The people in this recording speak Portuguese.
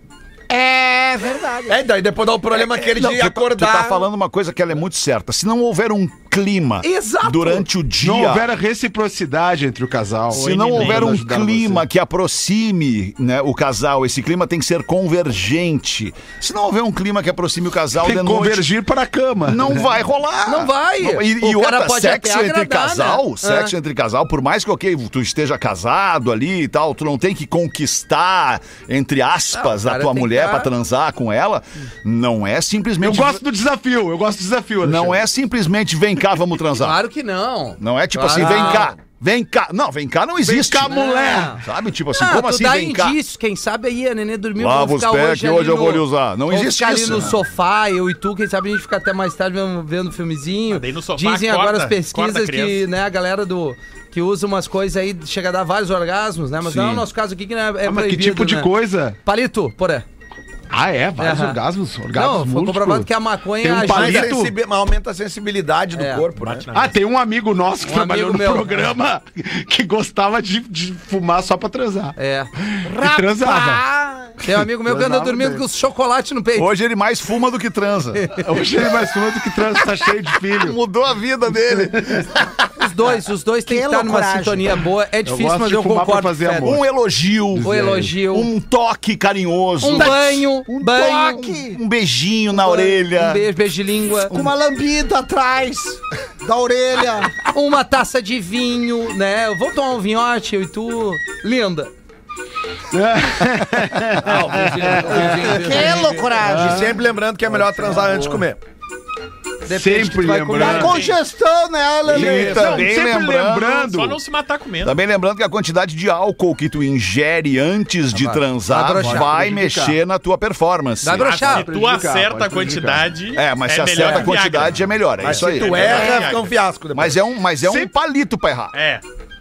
É verdade. É, daí depois dá o problema aquele Não, de tu tá- acordar. tu tá falando uma coisa que ela é muito certa. Se não houver um clima Exato. durante o dia. Não houver a reciprocidade entre o casal. Se não Tentando houver um ajudar clima você. que aproxime né, o casal, esse clima tem que ser convergente. Se não houver um clima que aproxime o casal Tem de que noite, convergir para a cama. não vai rolar. Não vai. E, O e cara outra, pode sexo até entre agradar, casal, né? sexo entre casal, por mais que, ok, tu esteja casado ali e tal, tu não tem que conquistar, entre aspas, Não, a o cara tua tem mulher que pra dar- transar com ela, não é Eu simplesmente... gosto do desafio, eu gosto do desafio. Não Alexandre. é simplesmente vem cá, vamos transar. Claro que não. Não é tipo Claro. assim, vem cá, Vem cá. Não, vem cá não existe. né? cá, mulher. Sabe? Tipo assim, Ah, como tu assim dá vem cá? indícios, quem sabe aí a Nenê dormiu Lava vamos os pés que ali hoje eu vou lhe usar. Não vamos existe ficar isso, ali no né? sofá, eu e tu, quem sabe a gente fica até mais tarde vendo, vendo um filmezinho. no sofá, Dizem corta, agora as pesquisas corta a que criança. né, a galera do que usa umas coisas aí, chega a dar vários orgasmos, né? Mas Sim. não é o nosso caso aqui que não é, é Ah, mas que proibido, tipo de né? coisa? Palito, porém. Ah, é? Vários Aham. orgasmos, Não, orgasmos foi múltiplos. comprovado que a maconha Tem um ajuda- Mas palito. sensibi- mas aumenta a sensibilidade do É. corpo, né? Ah, tem um amigo nosso que Um trabalhou no amigo meu. programa que gostava de, de fumar só pra transar. É. E transava. Tem um amigo meu que anda Transava dormindo bem. com chocolate no peito. Hoje ele mais fuma do que transa. Hoje ele é mais fuma do que transa, tá cheio de filho. Mudou a vida dele. Os dois, os dois tem que Que estar numa loucuragem. sintonia boa. É difícil, gosto mas de eu fumar pra concordo. fazer Fede. amor. Um elogio. O elogio. Um toque carinhoso. Um banho, Um banho, toque. Um beijinho na orelha. Um beijo, beijo de língua. Com uma lambida atrás da orelha. Uma taça de vinho, né? Eu vou tomar um vinhote, eu e tu. Linda. Ah, o beijinho, o beijinho, o beijinho. Que loucuragem. E Ah, sempre lembrando que é melhor transar antes de comer. Depende do que tu vai Sempre comer. A congestão, né, Lelê? E também sempre lembrando- lembrando. Só não se matar comendo. Também lembrando que a quantidade de álcool que tu ingere antes de transar vai broxar, vai prejudicar. mexer na tua performance. Vai Ah, broxar. se tu acerta a quantidade. É, mas se acerta melhor a que Viagra. quantidade é melhor. É Mas isso aí. se tu É. erra, fica um fiasco depois. Mas é um, mas é um Sempre- palito pra errar. É.